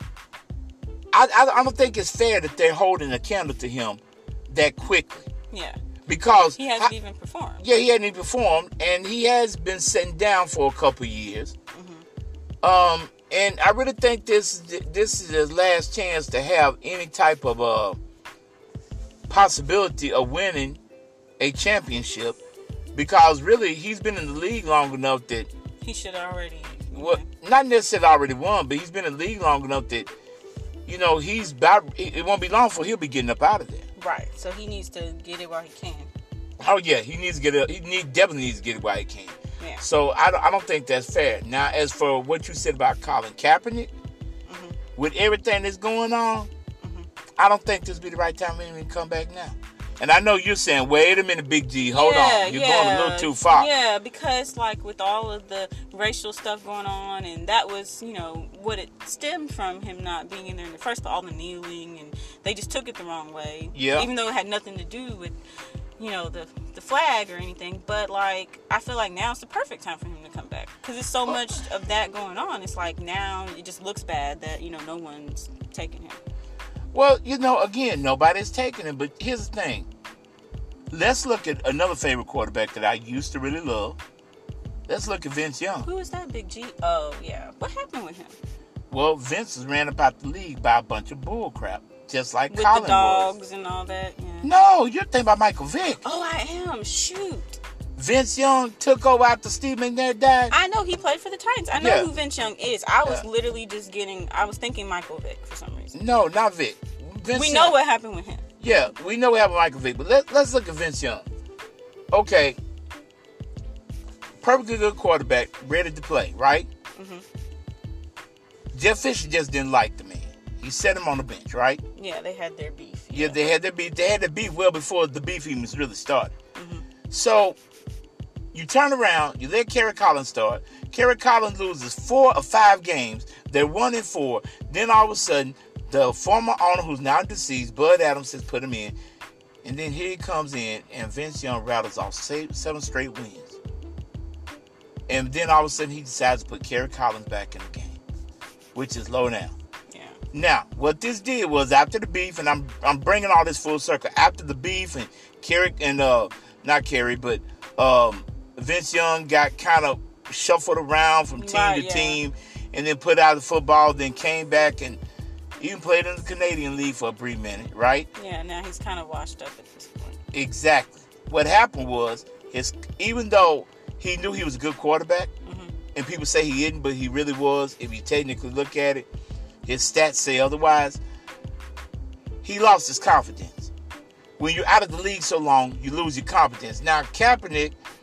I, I, I don't think it's fair that they're holding a candle to him that quickly Yeah. because He hasn't how- even performed. yeah, he hadn't even performed, and he has been sitting down for a couple years. Um, and I really think this this is his last chance to have any type of uh, possibility of winning a championship, because really he's been in the league long enough that He should already. well, not necessarily already won, but he's been in the league long enough that you know he's about. It it won't be long for he'll be getting up out of there. Right. So he needs to get it while he can. Oh yeah, he needs to get up. He need, definitely needs to get it while he can. Yeah. So I don't, I don't think that's fair. Now, as for what you said about Colin Kaepernick, Mm-hmm. with everything that's going on, I don't think this be the right time for him to come back now. And I know you're saying, wait a minute, Big G, hold yeah, on, you're yeah, going a little too far. Yeah, because like with all of the racial stuff going on, and that was you know what it stemmed from him not being in there in the first. But all the kneeling, and they just took it the wrong way. Yeah. even though it had nothing to do with you know the the flag or anything. But like I feel like now it's the perfect time for him to come back because there's so Oh. much of that going on. It's like now it just looks bad that you know no one's taking him. Well, you know, again, nobody's taking him. But here's the thing. Let's look at another favorite quarterback that I used to really love. Let's look at Vince Young. Who is that big G? Oh yeah, what happened with him? Well, Vince was ran about the league by a bunch of bull crap, just like With Colin the was. dogs and all that. Yeah. No, you're thinking about Michael Vick. Oh, I am. Shoot. Vince Young took over after Steve McNair died. I know he played for the Titans. I know Yeah. who Vince Young is. I was Yeah. literally just getting, I was thinking Michael Vick for some reason. No, not Vic. Vince we Young. know what happened with him. Yeah, we know we have Michael Vick, but let, let's look at Vince Young. Okay, perfectly good quarterback, ready to play, right? Mm-hmm. Jeff Fisher just didn't like the man. He set him on the bench, right? Yeah, they had their beef. Yeah, they had that beef. They had the beef well before the beef even really started. So you turn around, you let Kerry Collins start. Kerry Collins loses four or five games. They're one and four. Then all of a sudden, the former owner, who's now deceased, Bud Adams, has put him in. And then here he comes in, and Vince Young rattles off se- seven straight wins. And then all of a sudden, he decides to put Kerry Collins back in the game, which is low now. Yeah. Now, what this did was after the beef, and I'm I'm bringing all this full circle. After the beef, and Kerry and uh not Kerry, but um Vince Young got kind of shuffled around from team Right, to yeah. team, and then put out of football. Then came back and even played in the Canadian League for a brief minute, right? Yeah, now he's kind of washed up at this point. Exactly. What happened was his even though he knew he was a good quarterback, and people say he isn't, but he really was. If you technically look at it, his stats say otherwise. He lost his confidence. When you're out of the league so long, you lose your confidence. Now Kaepernick,